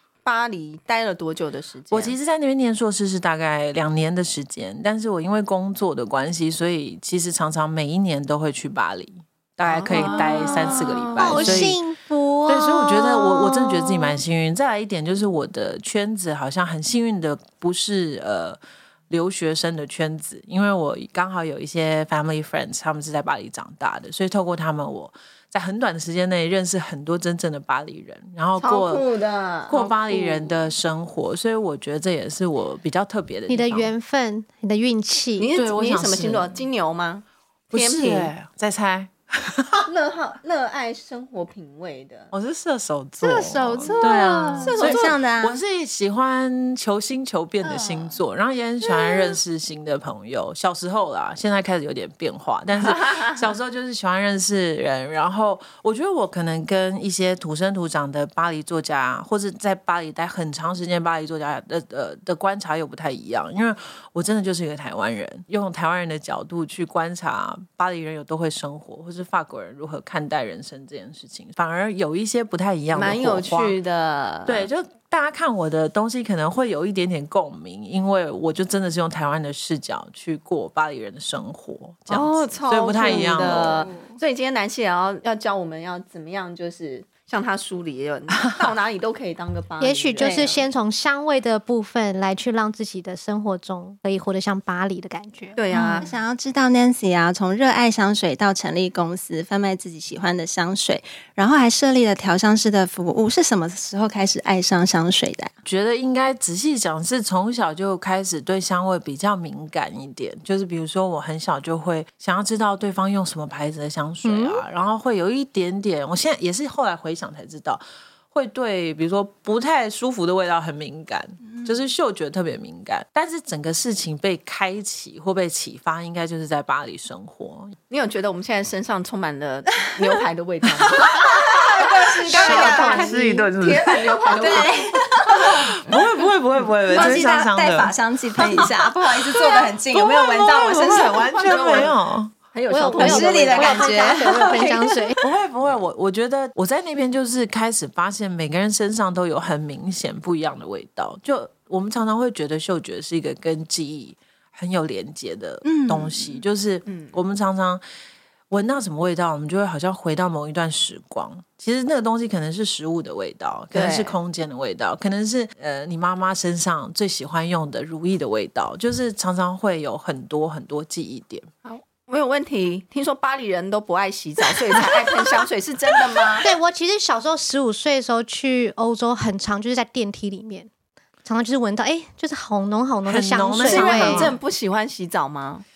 巴黎待了多久的时间？啊我其实在那边念硕士是大概两年的时间，但是我因为工作的关系，所以其实常常每一年都会去巴黎，大概可以待三四个礼拜，哦好所以。幸福哦！对，所以我觉得我我真的觉得自己蛮幸运。再来一点就是我的圈子好像很幸运的，不是呃留学生的圈子，因为我刚好有一些 family friends，他们是在巴黎长大的，所以透过他们，我在很短的时间内认识很多真正的巴黎人，然后超过酷的，过巴黎人的生活，所以我觉得这也是我比较特别的地你方。的缘分，你的运气，你对是我你想是什么星座？是金牛吗？不天是平欸再猜，乐好热爱生活品味的。我是射手座，射手座对啊，射手所以座这样的啊我是喜欢求新求变的星座，嗯然后也很喜欢认识新的朋友。小时候啦，现在开始有点变化，但是小时候就是喜欢认识人。然后我觉得我可能跟一些土生土长的巴黎作家，或者在巴黎待很长时间巴黎作家的呃的观察又不太一样，因为我真的就是一个台湾人，用台湾人的角度去观察巴黎人有多会生活，或是法国人如何看待人生这件事情，反而有一些不太一样的火花，蛮有趣的，对，就大家看我的东西可能会有一点点共鸣，因为我就真的是用台湾的视角去过巴黎人的生活，这样子，哦，超所以不太一样酷的哦。。所以今天南希也要要教我们要怎么样，就是像他书里也有，你到哪里都可以当个巴黎人。也许啊就是先从香味的部分来去让自己的生活中可以活得像巴黎的感觉。对啊我，嗯想要知道 Nancy 啊，从热爱香水到成立公司，贩卖自己喜欢的香水，然后还设立了调香师的服务，是什么时候开始爱上香水的啊、觉得应该仔细讲，是从小就开始对香味比较敏感一点，就是比如说我很小就会想要知道对方用什么牌子的香水嗯啊，然后会有一点点，我现在也是后来回想才知道，会对比如说不太舒服的味道很敏感，嗯就是嗅觉特别敏感。但是整个事情被开启或被启发，应该就是在巴黎生活。你有觉得我们现在身上充满了牛排的味道 吗？啊刚刚有吃一顿是不 铁？板牛啊 排的味道。不会不会不会不会，忘真记是香带香带法的，啊香剂喷一 下，不好意思，坐得很近，有没有闻到我身上完全没有。很有我有小我有偷失礼的感觉我有喷香水，我有喷香水不会不会，我我觉得我在那边就是开始发现每个人身上都有很明显不一样的味道。就我们常常会觉得嗅觉是一个跟记忆很有连接的东西，就是我们常常闻到什么味道，我们就会好像回到某一段时光。其实那个东西可能是食物的味道，可能是对空间的味道，可能是呃你妈妈身上最喜欢用的如意的味道，就是常常会有很多很多记忆点。我有问题，听说巴黎人都不爱洗澡，所以才爱喷香水，是真的吗？对我其实小时候十五岁的时候去欧洲，很常就是在电梯里面，常常就是闻到，哎、就是好浓好浓的很香浓的水 是因香为味很味。正不喜欢洗澡吗？